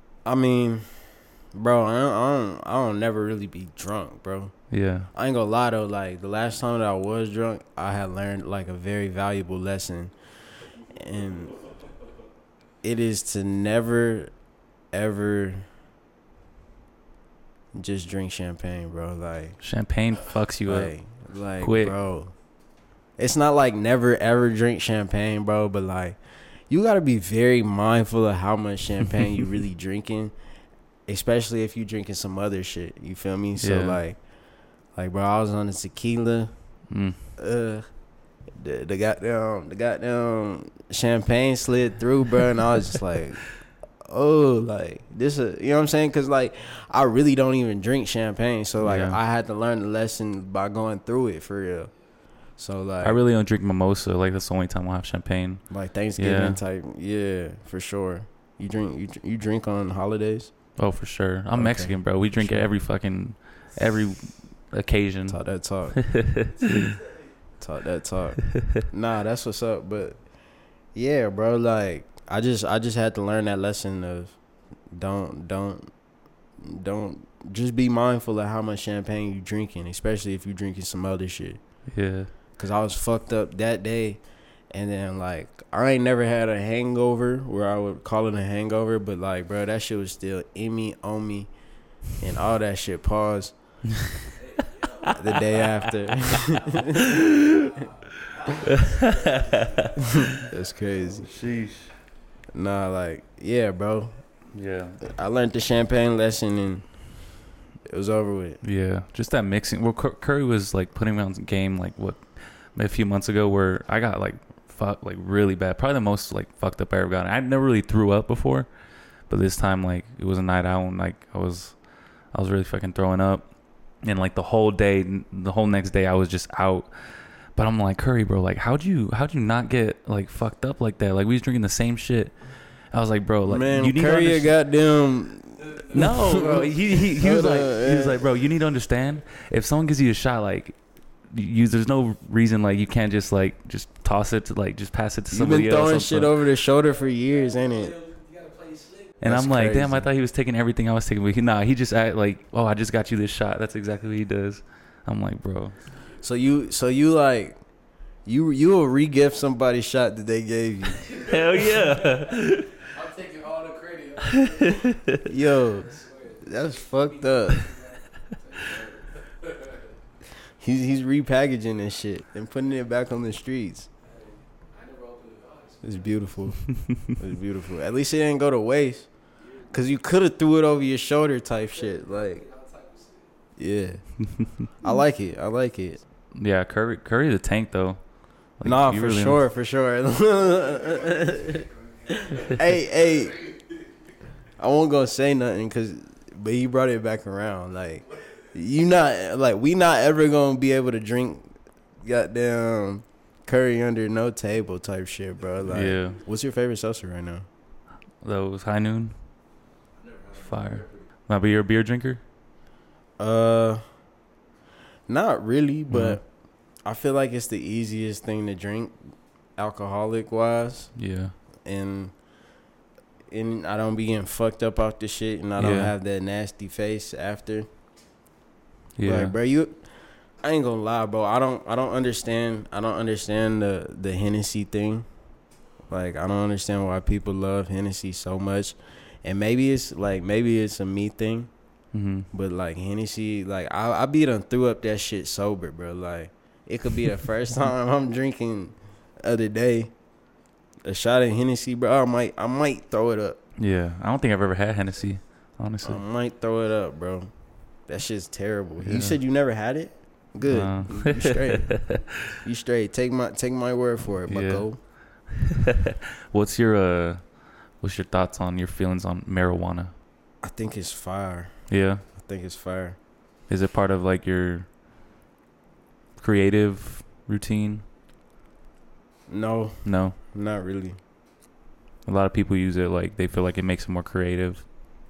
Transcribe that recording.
I mean, bro, I don't, I don't I don't never really be drunk, bro. Yeah. I ain't gonna lie though, like the last time that I was drunk, I had learned like a very valuable lesson. And it is to never ever just drink champagne, bro. Like Champagne fucks you up. like, like Quick. bro. It's not like never ever drink champagne, bro, but like you got to be very mindful of how much champagne you really drinking, especially if you drinking some other shit. You feel me? So Yeah. like like bro, I was on the tequila Mm. uh the, the goddamn the goddamn champagne slid through, bro, and I was just like, oh, like this, a, you know what I'm saying? Cause like I really don't even drink champagne, so like Yeah. I had to learn the lesson by going through it for real. So like I really don't drink mimosa. Like that's the only time I'll have champagne. like Thanksgiving Yeah. type, yeah, for sure. You drink you you drink on holidays. Oh, for sure. I'm Okay. Mexican, bro. We drink Sure. it every fucking every occasion. Talk that talk. talk that talk. nah, that's what's up. But yeah, bro, like I just I just had to learn that lesson of don't don't don't just be mindful of how much champagne you drinking, especially if you drinking some other shit. Yeah. Cause I was fucked up that day, and then like I ain't never had a hangover where I would call it a hangover, but like bro, that shit was still in me, on me, and all that shit. Pause. the day after. That's crazy. Sheesh. Nah, like yeah, bro. Yeah. I learned the champagne lesson and it was over with. Yeah. Just that mixing. Well, Curry was like putting me on game like what a few months ago where I got like fuck like really bad. Probably the most like fucked up I ever gotten. I never really threw up before, but this time like it was a night out and like I was I was really fucking throwing up, and like the whole day, the whole next day I was just out. But I'm like Curry, bro. Like, how'd you how'd you not get like fucked up like that? Like we was drinking the same shit. I was like, bro, like Man, you need to Curry a understand- goddamn No, bro. He he, he was like he was like, bro. You need to understand. If someone gives you a shot, like you, there's no reason like you can't just like just toss it to like just pass it to somebody You've been throwing shit over the shoulder for years, ain't it? You gotta play slick. And That's I'm like, damn, I thought he was taking everything I was taking. But he, nah, he just act like, oh, I just got you this shot. That's exactly what he does. I'm like, bro. So you, so you like, you you will re-gift somebody's shot that they gave you. Hell yeah. I'm taking all the credit. Yo, I swear. that's fucked up. He's he's repackaging this shit and putting it back on the streets. I never opened the box. It's beautiful. it's beautiful. At least it didn't go to waste. Cause you could have threw it over your shoulder type shit. Like, All type of shit. yeah. I like it. I like it. yeah, Curry, Curry the tank though. Like, nah, for really- sure, for sure. hey, hey. I won't go say nothing because, but he brought it back around. Like, you not like we not ever gonna be able to drink, goddamn curry under no table type shit, bro. Like, Yeah. What's your favorite seltzer right now? That was high noon. I never had it. Fire. Nah, but you're a beer drinker. Uh, not really, but Mhm. I feel like it's the easiest thing to drink, alcoholic wise, Yeah. and and I don't be getting fucked up off the shit, and I don't Yeah. have that nasty face after. Yeah. Like, bro, you. I ain't gonna lie, bro. I don't. I don't understand. I don't understand the the Hennessy thing. Like, I don't understand why people love Hennessy so much, and maybe it's like maybe it's a me thing. hmm But like Hennessy, like I I be done threw up that shit sober, bro. Like it could be the first time I'm drinking other day. A shot of Hennessy, bro. I might I might throw it up. Yeah. I don't think I've ever had Hennessy, honestly. I might throw it up, bro. That shit's terrible. Yeah. You said you never had it? Good. Uh, You- straight. You straight. Take my take my word for it, Yeah. bucko. what's your uh, what's your thoughts on your feelings on marijuana? I think it's fire. Yeah. I think it's fire. Is it part of like your creative routine? No, No. not really. A lot of people use it like they feel like it makes them more creative.